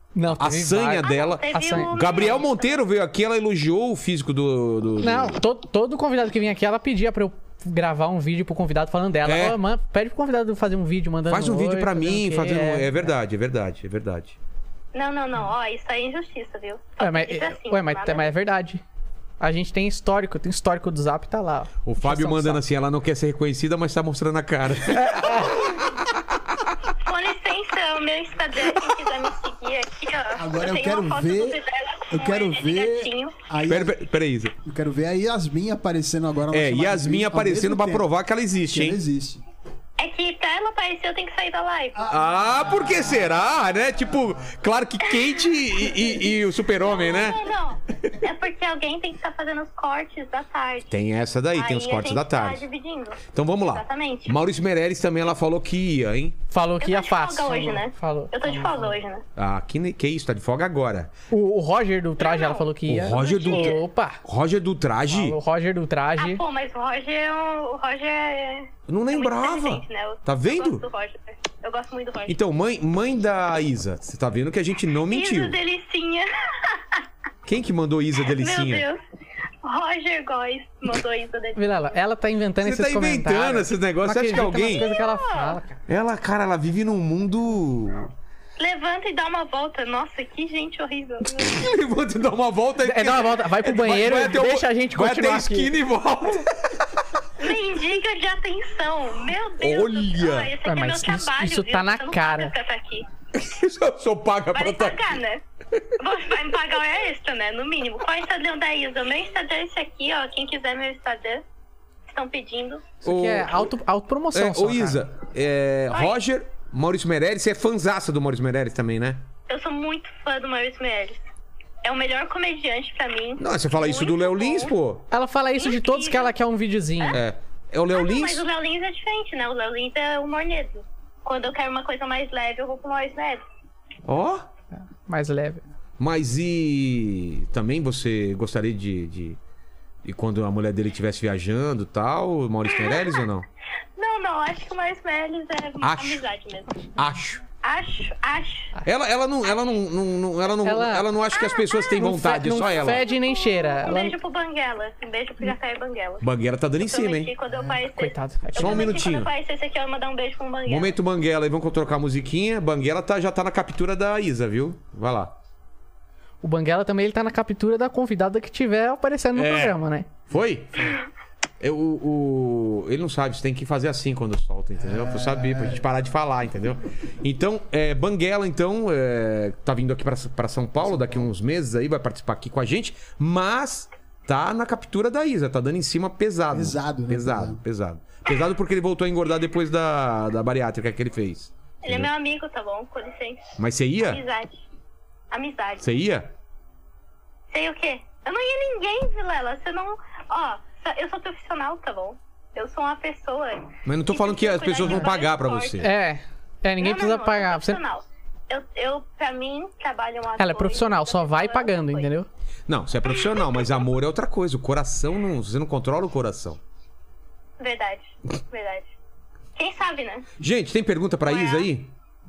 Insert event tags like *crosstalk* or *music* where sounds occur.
Não, A teve Ah, sanha vários. dela. Teve Assim, um- Gabriel Monteiro veio aqui, ela elogiou o físico do. do- do- Não, to- todo convidado que vinha aqui, ela pedia pra eu gravar um vídeo pro convidado falando dela. É. Ó, man- pede pro convidado fazer um vídeo, mandando Faz um vídeo oi, pra fazendo o mim, quê, fazendo. É é. verdade, é verdade, é verdade. Não, não, não. Ó, isso aí é injustiça, viu? Ué, mas, Isso é assim, ué, mas, nada. mas é verdade. A gente tem histórico, tem histórico do Zap, tá lá. ó. O Fábio Puxação de mandando saco. assim, ela não quer ser reconhecida, mas tá mostrando a cara. *laughs* Com licença, o meu Instagram, quem quiser me seguir aqui, *laughs* ó. Agora eu tenho quero uma foto do ver. Vilela com Eu quero ele de ver. gatinho. Aí, Pera, pera, pera aí, Isa. Eu quero ver a Yasmin aparecendo agora. na É, chamada Yasmin ao aparecendo mesmo pra tempo provar que ela existe, que ela hein? existe. É que pra ela aparecer, eu tenho que sair da live. Ah, por que será, né? Tipo, claro que Kate e, e- e o super-homem, né? Não, não. É porque alguém tem que estar fazendo os cortes da tarde. Tem essa daí, tem Aí os a cortes gente da Tá tarde. dividindo. Então vamos lá. Exatamente. Maurício Meirelles também, ela falou que ia, hein? Falou que eu ia tô de folga fácil. hoje, né? Falou. Eu tô de folga hoje, né? Ah, que, ne- que isso, tá de folga agora. O, o Roger do traje, Não, ela falou que ia. O Roger do- Opa! Roger do traje? Falou, o Roger do Ah, traje. pô, mas o Roger é um- O Roger é. Eu não é muito lembrava. inteligente, né? Eu- Tá Eu gosto do vendo? Roger. Eu gosto muito do Roger. Então, mãe, mãe da Isa, você tá vendo que a gente não mentiu. Isso, delicinha. *laughs* Quem que mandou Isa Delicinha? Meu Deus. Roger Góes mandou isso delicinha. Vilela, ela tá inventando Você esses tá inventando comentários. esses negócios, Não você acha que é acredita nas alguém- coisas que tá ela fala, cara. Ela, cara, ela vive num *laughs* mundo. Levanta e dá uma volta. Nossa, que gente horrível. Levanta e dá uma volta e. É, dá uma volta, vai pro banheiro e o- deixa a gente vai continuar até a esquina aqui. e volta. *laughs* Mendiga de atenção. Meu Deus. do Olha. céu. Ué, Ai, Esse aqui é meu Ah, mas isso- trabalho, isso viu? tá na Você não cara. paga pra tá aqui. Só, só paga Vai pra tá. pagar, né? Você vai me pagar hora extra, né? No mínimo. Qual é o Instagram da Isa? Meu Instagram é esse aqui, ó. Quem quiser meu Instagram, estão pedindo. Isso aqui é auto, autopromoção. É, só, ô cara. Isa, é, Oi. Roger, Maurício Meirelles, você é fanzaça do Maurício Meirelles também, né? Eu sou muito fã do Maurício Meirelles. É o melhor comediante pra mim. Não, você fala isso do Muito Léo bom. Lins, pô. Ela fala isso de todos que ela quer um videozinho. É. É o Léo Ah, não, Lins? mas o Léo Lins é diferente, né? O Léo Lins é humor negro. Quando eu quero uma coisa mais leve, eu vou pro Maurício Meirelles. Ó. Mais leve. Mas e também você gostaria de, de. E quando a mulher dele estivesse viajando e tal, Maurício Meirelles ou não? Não, não, acho que o Maurício Meirelles é Acho. Ah, amizade mesmo. Acho. Acho, acho. Ela, ela, não, ela, não, não- não- ela, não, Ela- ela não acha Ah, que as pessoas têm Não vontade, fe- não só ela. fede nem cheira. Um Ela- beijo pro Banguela. Um beijo pro Jacaé Banguela. Banguela tá dando em cima, Prometi hein? quando eu aparecer. Coitado. é Eu Só um prometi minutinho. Quando eu aparecer, esse aqui eu vou mandar um beijo pro Banguela. Momento Banguela, e vamos trocar a musiquinha. Banguela tá, já tá na captura da Isa, viu? Vai lá. O Banguela também ele tá na captura da convidada que tiver aparecendo no É. programa, né? Foi? Eu, o, o- ele não sabe, você tem que fazer assim quando solta, entendeu? Pra eu saber, pra gente parar de falar, entendeu? Então, é, Banguela, então, é, tá vindo aqui pra, pra São Paulo daqui uns meses aí, vai participar aqui com a gente, mas tá na captura da Isa, tá dando em cima pesado. Pesado, né? Pesado, pesado. Pesado porque ele voltou a engordar depois da, da bariátrica que ele fez. Ele é meu amigo, tá bom? Com licença. Mas você ia? Amizade. Amizade. Você ia? Sei o quê? Eu não ia ninguém, Vilela. Você não. Ó, eu sou profissional, tá bom? Eu sou uma pessoa. Mas não tô que falando que precisa as cuidar pessoas de vão vários pagar pra corpos. você. É. É, ninguém Não, não, precisa não, pagar. Eu, Você... sou profissional. eu, eu, pra mim, trabalho uma. Ela é profissional, só vai pagando, entendeu? Não, você é profissional, mas amor é outra coisa. O coração não. Você não controla o coração. Verdade, verdade. Quem sabe, né? Gente, tem pergunta pra é Isa aí?